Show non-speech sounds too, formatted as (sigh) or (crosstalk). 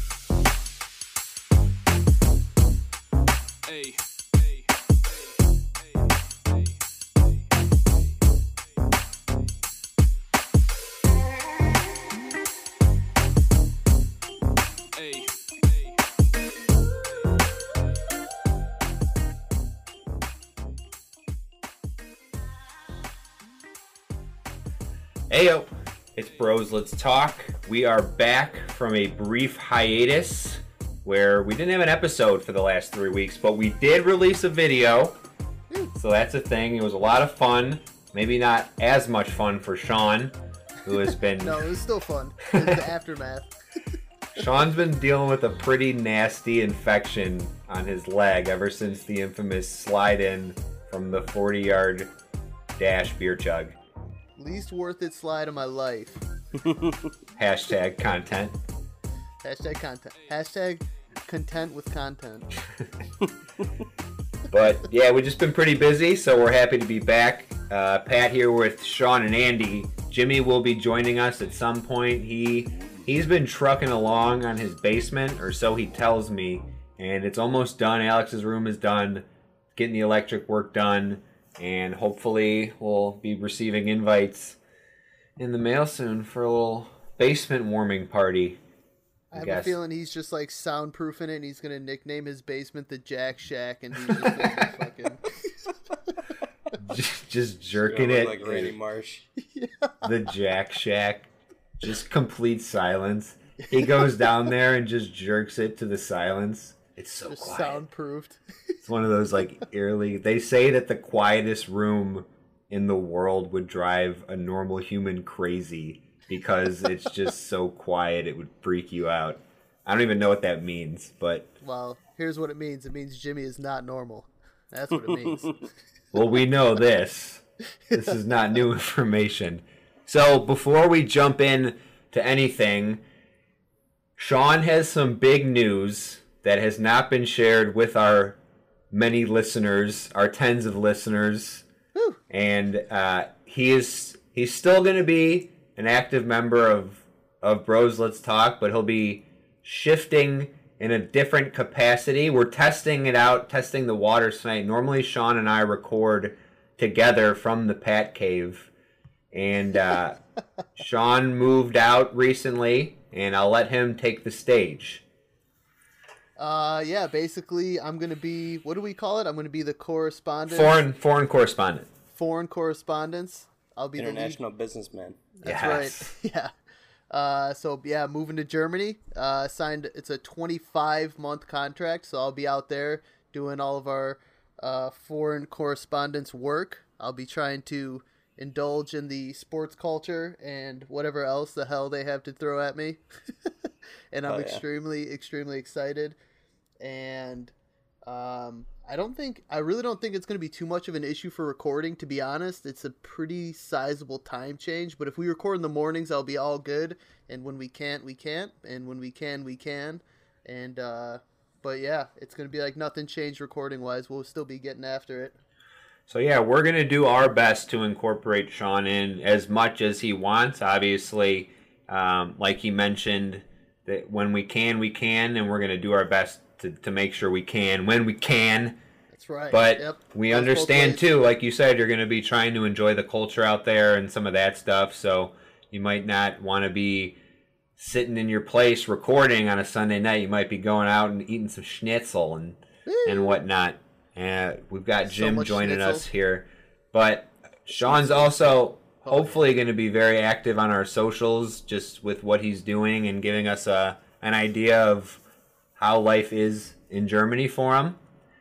Hey. Bros Let's Talk. We are back from a brief hiatus where we didn't have an episode for the last three weeks, but we did release a video. So that's a thing. It was a lot of fun. Maybe not as much fun for Sean, who has (laughs) been. No, it was still fun. (laughs) It the aftermath. (laughs) Sean's been dealing with a pretty nasty infection on his leg ever since the infamous slide in from the 40 yard dash beer chug. Least worth it slide of my life. Hashtag content. Hashtag content. Hashtag content with content. (laughs) But yeah, we've just been pretty busy, so we're happy to be back. Uh, Pat here with Sean and Andy. Jimmy will be joining us at some point. He he's been trucking along on his basement, or so he tells me, and it's almost done. Alex's room is done, getting the electric work done, and hopefully we'll be receiving invites in the mail soon for a little basement warming party. I have guess. a feeling he's just like soundproofing it and he's gonna nickname his basement the Jack Shack and he's just gonna fucking (laughs) just jerking it. like Randy Marsh. the Jack Shack. Just complete silence. He goes down there and just jerks it to the silence. It's so just quiet. soundproofed. It's one of those like eerily. They say that the quietest room in the world would drive a normal human crazy because it's just (laughs) so quiet it would freak you out. I don't even know what that means, but Well, here's what it means. It means Jimmy is not normal. That's what it means. (laughs) Well, we know this. This is not new (laughs) information. So, before we jump in to anything, Sean has some big news that has not been shared with our many listeners, our tens of listeners, Whew. and uh, he is he's still going to be an active member of of Bros Let's Talk, but he'll be shifting in a different capacity. We're testing it out, testing the waters tonight. Normally, Sean and I record together from the Pat Cave, and uh, (laughs) Sean moved out recently, and I'll let him take the stage. Uh, yeah, basically, I'm gonna be. What do we call it? I'm gonna be the correspondent. Foreign foreign correspondent. foreign correspondence. I'll be the International businessman. That's Yes. right. (laughs) Yeah. Uh, so yeah, moving to Germany. Uh, signed. It's a 25 month contract, so I'll be out there doing all of our uh, foreign correspondence work. I'll be trying to indulge in the sports culture and whatever else the hell they have to throw at me. (laughs) and I'm Oh, yeah. extremely, extremely excited. And um, I don't think I really don't think it's going to be too much of an issue for recording. To be honest, it's a pretty sizable time change. But if we record in the mornings, I'll be all good. And when we can't, we can't. And when we can, we can. And uh, but yeah, it's going to be like nothing changed recording wise. We'll still be getting after it. So yeah, we're gonna do our best to incorporate Sean in as much as he wants. Obviously, um, like he mentioned, that when we can, we can, and we're gonna do our best to, to make sure we can when we can. That's right. But Yep. we understand too, like you said, you're gonna be trying to enjoy the culture out there and some of that stuff. So you might not want to be sitting in your place recording on a Sunday night. You might be going out and eating some schnitzel and and whatnot. Uh, we've got So Jim much joining schnitzel. us here, but Sean's also hopefully going to be very active on our socials, just with what he's doing and giving us a an idea of how life is in Germany for him.